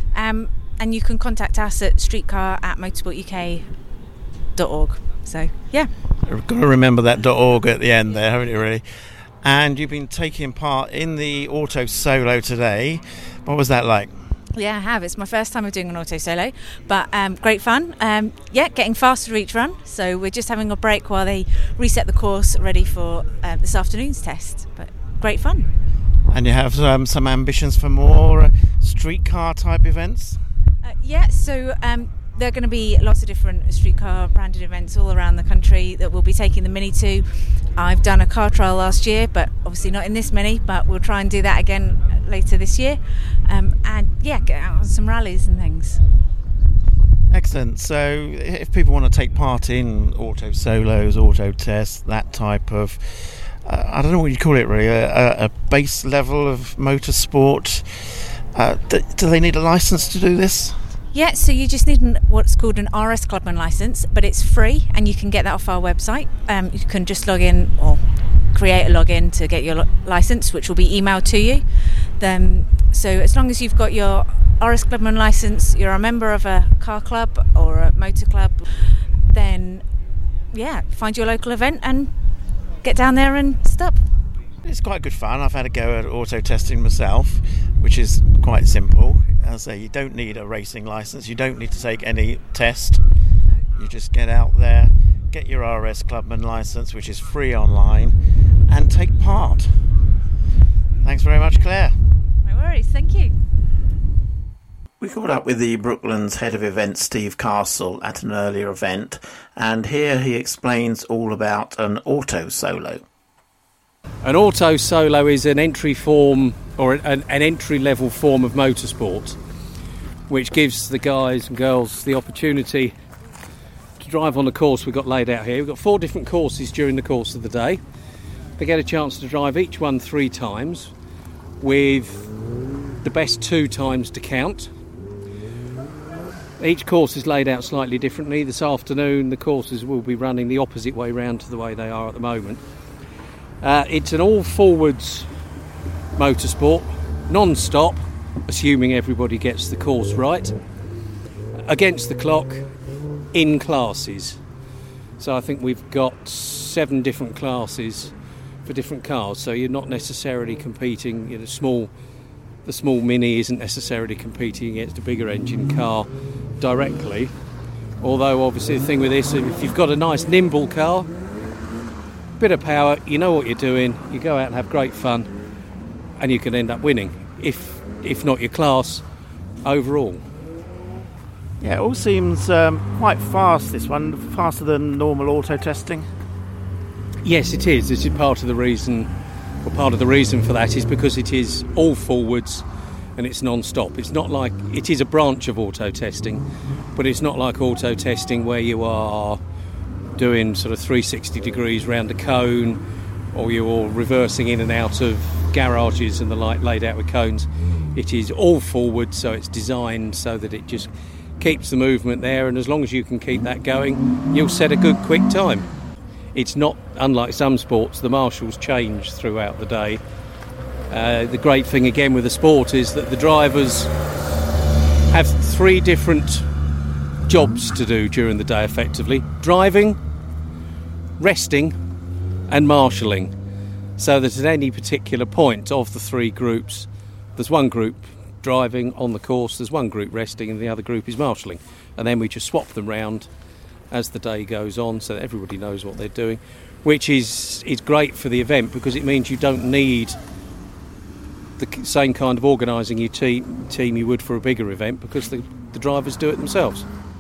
um, and you can contact us at streetcar at motorsportuk.org. So, yeah. You've got to remember that .org at the end there, haven't you, really? And you've been taking part in the auto solo today. What was that like? Yeah, I have. It's my first time of doing an auto solo, but um, great fun. Um, yeah, getting faster each run. So we're just having a break while they reset the course, ready for uh, this afternoon's test. But great fun. And you have um, some ambitions for more uh, streetcar type events? Uh, yeah, so um, there are going to be lots of different streetcar branded events all around the country that we'll be taking the Mini to. I've done a car trial last year, but obviously not in this Mini, but we'll try and do that again later this year. Um, and yeah, get out on some rallies and things. Excellent. So, if people want to take part in auto solos, auto tests, that type of, uh, I don't know what you call it really, a, a base level of motorsport, uh, do, do they need a license to do this? Yeah, so you just need an, what's called an RS Clubman license, but it's free and you can get that off our website. Um, you can just log in or create a login to get your license, which will be emailed to you. Then, so as long as you've got your RS Clubman license, you're a member of a car club or a motor club, then yeah, find your local event and get down there and stop. It's quite good fun. I've had a go at auto testing myself, which is quite simple. As I say, you don't need a racing license, you don't need to take any test. You just get out there, get your RS Clubman license, which is free online, and take part. Thanks very much, Claire. No worries, thank you. We caught up with the Brooklands head of events, Steve Castle, at an earlier event, and here he explains all about an auto solo. An auto solo is an entry form or an, an entry level form of motorsport, which gives the guys and girls the opportunity to drive on the course we've got laid out here. We've got four different courses during the course of the day. They get a chance to drive each one three times with the best two times to count. Each course is laid out slightly differently. This afternoon, the courses will be running the opposite way round to the way they are at the moment. Uh, it's an all forwards motorsport, non stop, assuming everybody gets the course right, against the clock, in classes. So I think we've got seven different classes for different cars. So you're not necessarily competing. You know, small, the small Mini isn't necessarily competing against a bigger engine car directly. Although obviously the thing with this, if you've got a nice nimble car, bit of power, you know what you're doing. You go out and have great fun, and you can end up winning. If if not your class overall. Yeah, it all seems um, quite fast. This one faster than normal auto testing. Yes, it is. This is part of the reason. Well, part of the reason for that is because it is all forwards and it's non-stop. It's not like it is a branch of auto testing, but it's not like auto testing where you are doing sort of 360 degrees round a cone, or you're reversing in and out of garages and the like laid out with cones. It is all forward, so it's designed so that it just keeps the movement there, and as long as you can keep that going, you'll set a good quick time. It's not unlike some sports, the marshals change throughout the day. Uh, the great thing again with the sport is that the drivers have three different jobs to do during the day effectively driving, resting, and marshalling. So that at any particular point of the three groups, there's one group driving on the course, there's one group resting, and the other group is marshalling. And then we just swap them round as the day goes on so that everybody knows what they're doing, which is, is great for the event because it means you don't need the same kind of organising you team, team you would for a bigger event because the, the drivers do it themselves.